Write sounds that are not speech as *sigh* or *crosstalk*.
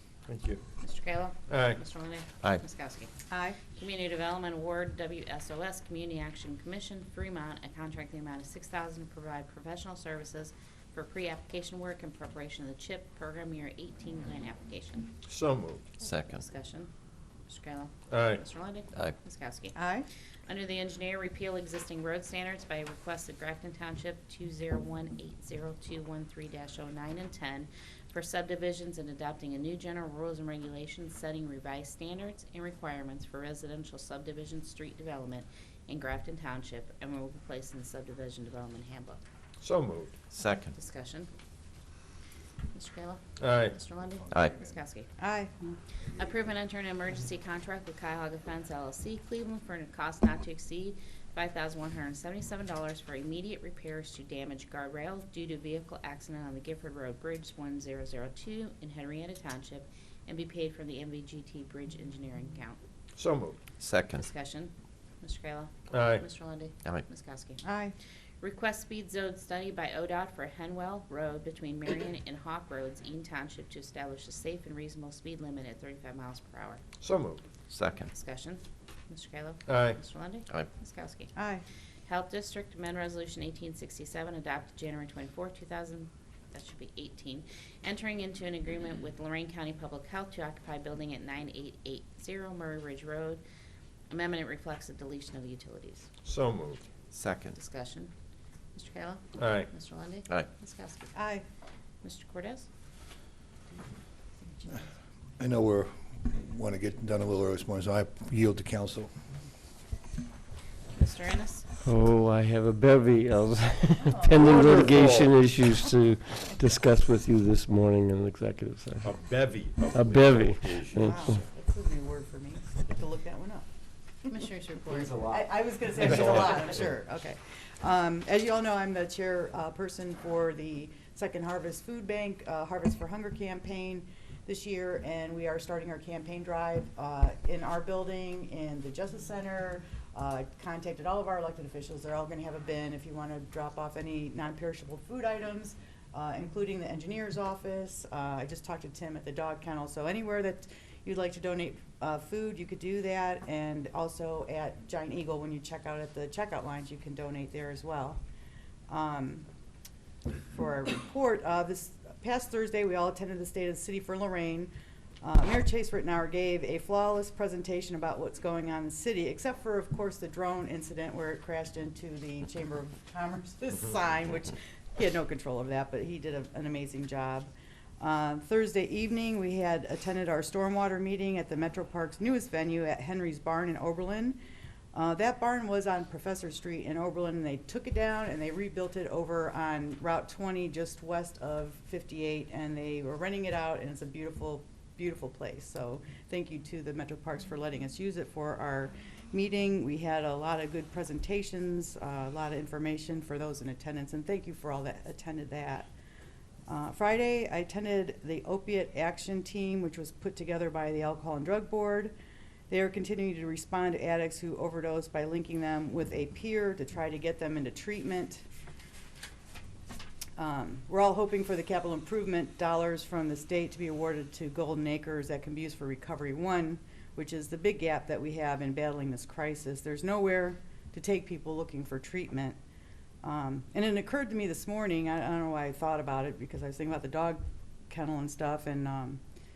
Thank you. Mr. Kayla. Aye. Mr. Lundey. Aye. Ms. Kowski. Aye. Community Development Award, WSOS, Community Action Commission, Fremont, a contract in the amount of six thousand to provide professional services for pre-application work in preparation of the CHIP program year eighteen grant application. So moved. Second. Discussion. Mr. Kayla. Aye. Mr. Lundey. Aye. Ms. Kowski. Aye. Under the engineer, repeal existing road standards by request of Grafton Township 2018023-09 and 10 for subdivisions and adopting a new general rules and regulations setting revised standards and requirements for residential subdivision street development in Grafton Township and will be placed in the subdivision development handbook. So moved. Second. Discussion. Mr. Kayla? Aye. Mr. Lundey? Aye. Ms. Kowski? Aye. Approve and enter an emergency contract with Cuyahoga Fence LLC Cleveland for a cost not to exceed $5,177 for immediate repairs to damaged guardrails due to vehicle accident on the Gifford Road Bridge 1002 in Henrietta Township and be paid from the MVGT Bridge Engineering Account. So moved. Second. Discussion. Mr. Kayla. Aye. Mr. Lundy. Aye. Ms. Kowski. Aye. Request speed zone study by ODOT for Henwell Road between Marion and Hawk Roads, Eaton Township, to establish a safe and reasonable speed limit at 35 miles per hour. So moved. Second. Discussion. Mr. Kayla? Aye. Mr. Lundey? Aye. Ms. Kowski? Aye. Health District Amendment Resolution 1867 adopted January 24, 2000, that should be 18, entering into an agreement with Lorraine County Public Health to occupy building at 9880 Murray Ridge Road. Amendment reflects the deletion of utilities. So moved. Second. Discussion. Mr. Kayla? Aye. Mr. Lundey? Aye. Ms. Kowski? Aye. Mr. Cordez? I know we're, want to get done a little early this morning, so I yield to council. Mr. Ennis? Oh, I have a bevy of *laughs* pending litigation Wonderful. issues to discuss with you this morning in executive A session. bevy. of A bevy. litigation. Mm. Wow, that's a new word for me. I have to look that one up. Commissioners report. I, I was gonna say There's there's a a lot. lot, sure, okay. Um, as you all know, I'm the chair, uh, person for the Second Harvest Food Bank, uh, Harvest for Hunger campaign this year, and we are starting our campaign drive, uh, in our building, in the Justice Center. Uh, contacted all of our elected officials, they're all gonna have a bin if you wanna drop off any non-perishable food items, uh, including the engineer's office. Uh, I just talked to Tim at the dog kennel, so anywhere that you'd like to donate uh, food, you could do that, and also at Giant Eagle, when you check out at the checkout lines, you can donate there as well. Um, For our report, uh, this past Thursday, we all attended the State of the City for Lorraine. Uh, Mayor Chase Rittenhour gave a flawless presentation about what's going on in the city, except for, of course, the drone incident where it crashed into the Chamber of Commerce's sign, which he had no control of that, but he did a- an amazing job. Uh, Thursday evening, we had attended our stormwater meeting at the Metro Park's newest venue at Henry's Barn in Oberlin. Uh, That barn was on Professor Street in Oberlin, and they took it down and they rebuilt it over on Route 20, just west of 58, and they were renting it out, and it's a beautiful, beautiful place. So thank you to the Metro Parks for letting us use it for our meeting. We had a lot of good presentations, uh, a lot of information for those in attendance, and thank you for all that attended that. Uh, Friday, I attended the opiate action team, which was put together by the Alcohol and Drug Board. They are continuing to respond to addicts who overdose by linking them with a peer to try to get them into treatment. Um, We're all hoping for the capital improvement dollars from the state to be awarded to Golden Acres that can be used for Recovery One, which is the big gap that we have in battling this crisis. There's nowhere to take people looking for treatment. Um, and it occurred to me this morning, I, I don't know why I thought about it, because I was thinking about the dog kennel and stuff, and um,